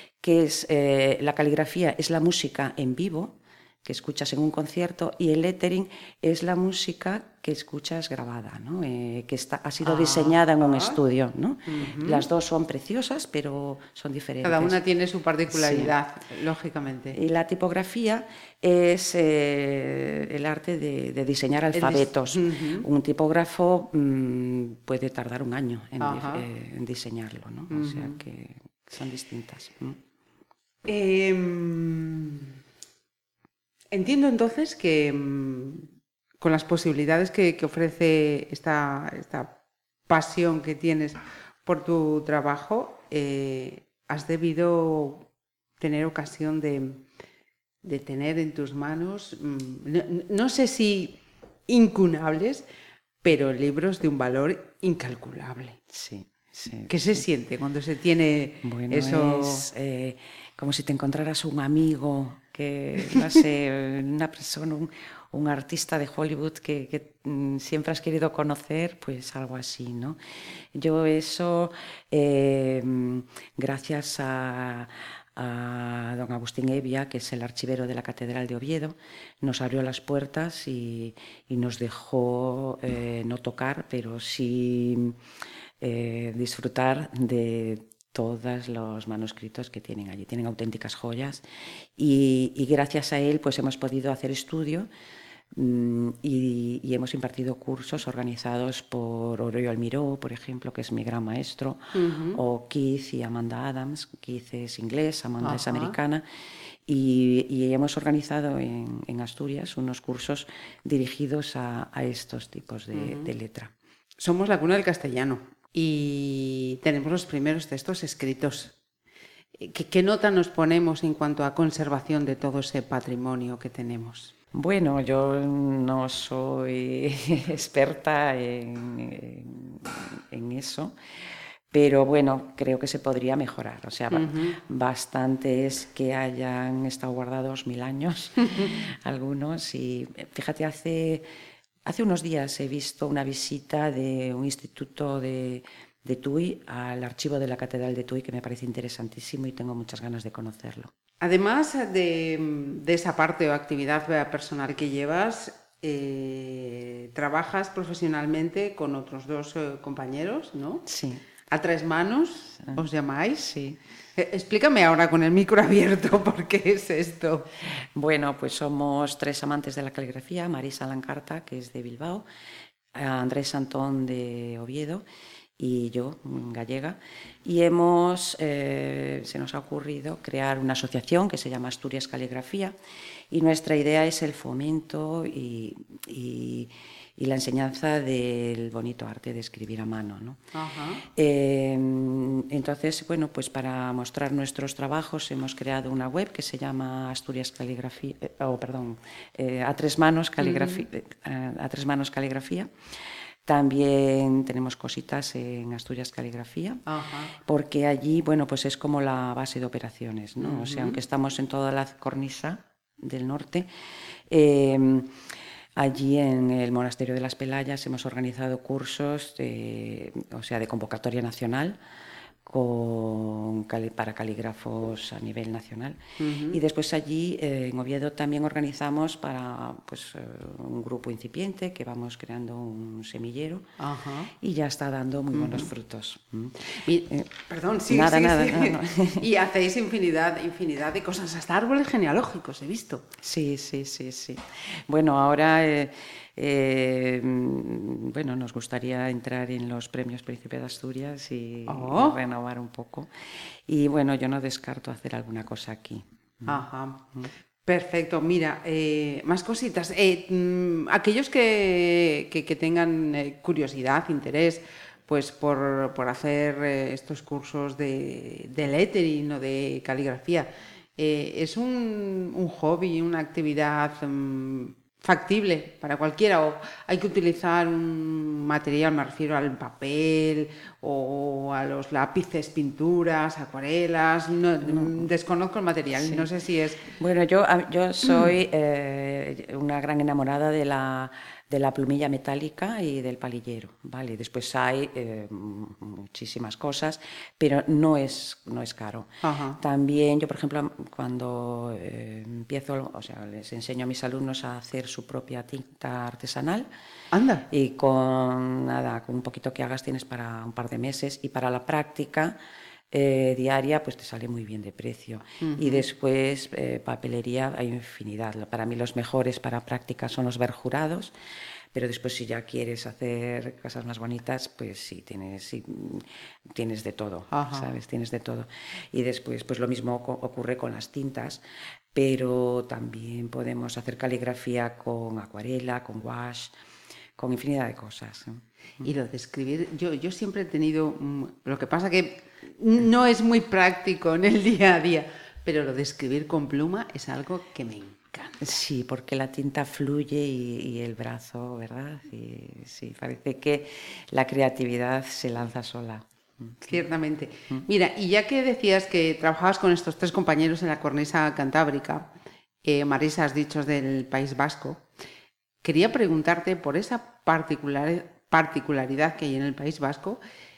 que es eh, la caligrafía, es la música en vivo que escuchas en un concierto y el lettering es la música que escuchas grabada, ¿no? Eh, que está, ha sido diseñada en un Ah. estudio. ¿no? Las dos son preciosas, pero son diferentes. Cada una tiene su particularidad, lógicamente. Y la tipografía es eh, el arte de, de diseñar dis- alfabetos. Un tipógrafo mm, puede tardar un año en, eh, en diseñarlo, ¿no? O sea que son distintas. ¿no? Entiendo entonces que mm, con las posibilidades que, que ofrece esta, esta pasión que tienes por tu trabajo, eh, has debido tener ocasión de, de tener en tus manos, mm, no, no sé si incunables, pero libros de un valor incalculable. Sí, sí. ¿Qué se siente cuando se tiene Bueno, eso? es eh, como si te encontraras un amigo, que, no sé, una persona, un, artista de Hollywood que, mm, siempre has querido conocer, pues algo así, ¿no? Yo eso, eh, gracias a, don Agustín Evia, que es el archivero de la Catedral de Oviedo, nos abrió las puertas y, y nos dejó eh, no tocar, pero sí eh, disfrutar de todos los manuscritos que tienen allí. Tienen auténticas joyas y, y gracias a él pues hemos podido hacer estudio mm, y, y hemos impartido cursos organizados por Oroyo Almiró, por ejemplo, que es mi gran maestro, o Keith y Amanda Adams. Keith es inglés, Amanda es Ajá. americana. Y, y hemos organizado en, en Asturias unos cursos dirigidos a, a estos tipos de, de letra. Somos la cuna del castellano y tenemos los primeros textos escritos. ¿Qué, qué nota nos ponemos en cuanto a conservación de todo ese patrimonio que tenemos? Bueno, yo no soy experta en, eso, pero bueno, creo que se podría mejorar. O sea, ba- bastante es que hayan estado guardados mil años algunos. Y fíjate, hace, hace unos días he visto una visita de un instituto de, de Tui al archivo de la Catedral de Tui que me parece interesantísimo y tengo muchas ganas de conocerlo. Además de, de esa parte o actividad personal que llevas, eh, trabajas profesionalmente con otros dos eh, compañeros, ¿no? Sí. A tres manos, ¿os llamáis? Sí. Eh, Explícame ahora con el micro abierto por qué es esto. Bueno, pues somos tres amantes de la caligrafía, Marisa Lancarta, que es de Bilbao, Andrés Antón de Oviedo y yo, mm, gallega, y hemos, eh, se nos ha ocurrido crear una asociación que se llama Asturias Caligrafía y nuestra idea es el fomento y, y- y la enseñanza del bonito arte de escribir a mano. ¿no? Eh, entonces, bueno, pues para mostrar nuestros trabajos hemos creado una web que se llama Asturias Caligrafía, eh, oh, perdón, eh, a tres manos caligrafía, eh, a tres manos caligrafía. También tenemos cositas en Asturias Caligrafía, Ajá. porque allí, bueno, pues es como la base de operaciones, ¿no? O sea, aunque estamos en toda la cornisa del norte, eh, allí en el Monasterio de las Pelayas hemos organizado cursos, o sea, de convocatoria nacional con, para calígrafos a nivel nacional. Y después allí eh, en Oviedo también organizamos para pues, eh, un grupo incipiente que vamos creando un semillero y ya está dando muy buenos frutos. ¿m? Y- Eh, perdón, sí, nada, sí, nada, sí. nada, no. Y hacéis infinidad, infinidad de cosas, hasta árboles genealógicos, he visto. Sí, sí, sí, sí. Bueno, ahora, eh, mm, bueno, nos gustaría entrar en los premios Príncipe de Asturias y, Oh. renovar un poco. Y bueno, yo no descarto hacer alguna cosa aquí. Ajá. Perfecto. Mira, eh, más cositas. Eh, mm, aquellos que, que- que tengan curiosidad, interés, pues por, por hacer estos cursos de, de lettering o de caligrafía, es un, un hobby, una actividad mm, factible para cualquiera o hay que utilizar un material, me refiero al papel o a los lápices, pinturas, acuarelas, no, desconozco el material, no sé si es... Bueno, yo, yo soy eh, una gran enamorada de la, de la plumilla metálica y del palillero, ¿vale? Después hay eh, muchísimas cosas, pero no es, no es caro. También yo, por ejemplo, cuando eh, empiezo, o sea, les enseño a mis alumnos a hacer su propia tinta artesanal. Anda. Y con nada, con un poquito que hagas tienes para un par de meses y para la práctica eh, diaria, pues te sale muy bien de precio. Y después, eh, papelería, hay infinidad. Para mí los mejores para práctica son los verjurados, pero después si ya quieres hacer cosas más bonitas, pues sí, tienes, tienes de todo, ¿sabes? Tienes de todo. Y después, pues lo mismo ocurre con las tintas, pero también podemos hacer caligrafía con acuarela, con wash, con infinidad de cosas. Y lo de escribir, yo, yo siempre he tenido, mm, lo que pasa que no es muy práctico en el día a día, pero lo de escribir con pluma es algo que me encanta. Sí, porque la tinta fluye y, el brazo, ¿verdad? Y, sí, parece que la creatividad se lanza sola. Ciertamente. Mira, y ya que decías que trabajabas con estos tres compañeros en la cornisa cantábrica, eh, Marisa, has dicho del País Vasco, quería preguntarte por esa particularidad que hay en el País Vasco